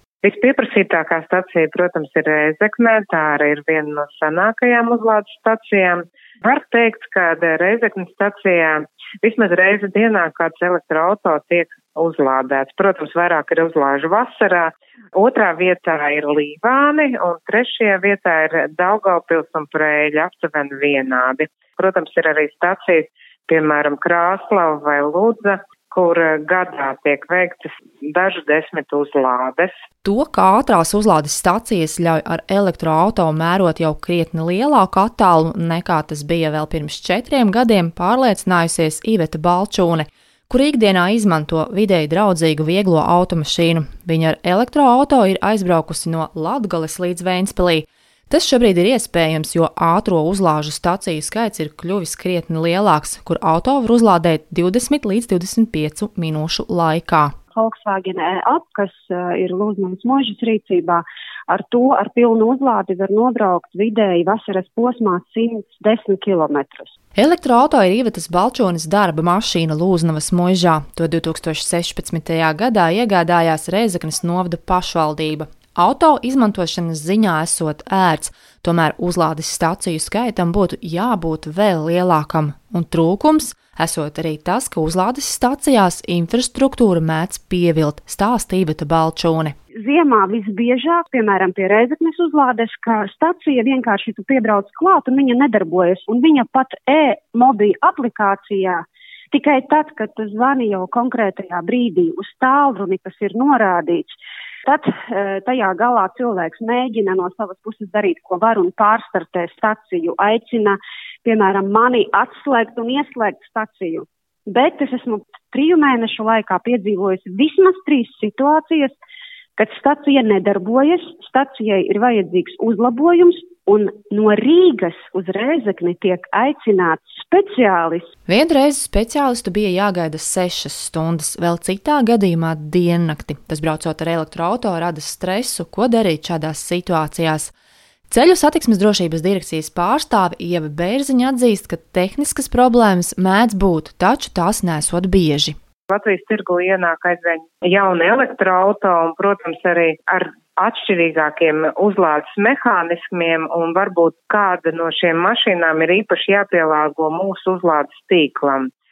Vispieprasītākā stacija, protams, ir Reizeknē, tā arī ir viena no senākajām uzlādes stacijām. Var teikt, ka Reizeknas stacijā vismaz reizi dienā kāds elektroauto tiek uzlādēts. Protams, vairāk ir uzlāžu vasarā, otrā vietā ir Līvāni un trešajā vietā ir Daugaupils un Prēļa aptuveni vienādi. Protams, ir arī stacijas, piemēram, Krāslava vai Lūdza, kur gadā tiek veiktas dažu desmit uzlādes. To, kā ātrās uzlādes stacijas ļauj ar elektroautomašīnu mērot jau krietni lielāku attālumu nekā tas bija vēl pirms četriem gadiem, pārliecinājusies Iveta Balčūne kur ikdienā izmanto vidēji draudzīgu vieglo automašīnu. Viņa ar elektroautorātu ir aizbraukusi no Latvijas līdz Vēnspilī. Tas šobrīd ir iespējams, jo ātrā uzlāžu staciju skaits ir kļuvis krietni lielāks, kur auto var uzlādēt 20 līdz 25 minūšu laikā. Volkswagen E-Up, kas uh, ir Lūdzu Mūžas rīcībā, ar to ar pilnu uzlādi var nobraukt vidēji vasaras posmā 110 km. Elektroauto ir Ivetas Balčonis darba mašīna Lūznavas mužā. To 2016. gadā iegādājās Reizeknas novada pašvaldība. Auto izmantošanas ziņā esot ērts, tomēr uzlādes staciju skaitam būtu jābūt vēl lielākam, un trūkums esot arī tas, ka uzlādes stacijās infrastruktūra mēdz pievilt, stāstīja Balčūne. Ziemā visbiežāk, piemēram, pie Reizeknes uzlādes, ka stacija vienkārši tu piebrauc klāt un viņa nedarbojas, un viņa pat e-mobī aplikācijā tikai tad, kad tu zvani jau konkrētajā brīdī uz tālruni, kas ir norādīts, tad e, tajā galā cilvēks mēģina no savas puses darīt, ko var un pārstartē staciju, aicina, piemēram, mani atslēgt un ieslēgt staciju. Bet es esmu triju mēnešu laikā piedzīvojis vismaz trīs situācijas, kad stacija nedarbojas, stacijai ir vajadzīgs uzlabojums, un no Rīgas uz Rēzekni tiek aicināts speciālists. Vienreiz speciālistu bija jāgaida sešas stundas, vēl citā gadījumā diennakti. Tas braucot ar elektroautorātu rada stresu, ko darīt šādās situācijās. Ceļu satiksmes drošības direkcijas pārstāve Ieva Bērziņa atzīst, ka tehniskas problēmas mēdz būt, taču tās nesot bieži. Latvijas tirgu ienāk aizvien jauni elektroauto un, protams, arī ar atšķirīgākiem uzlādes mehānismiem un varbūt kāda no šiem mašīnām ir īpaši jāpielāgo mūsu uzlādes tīklam.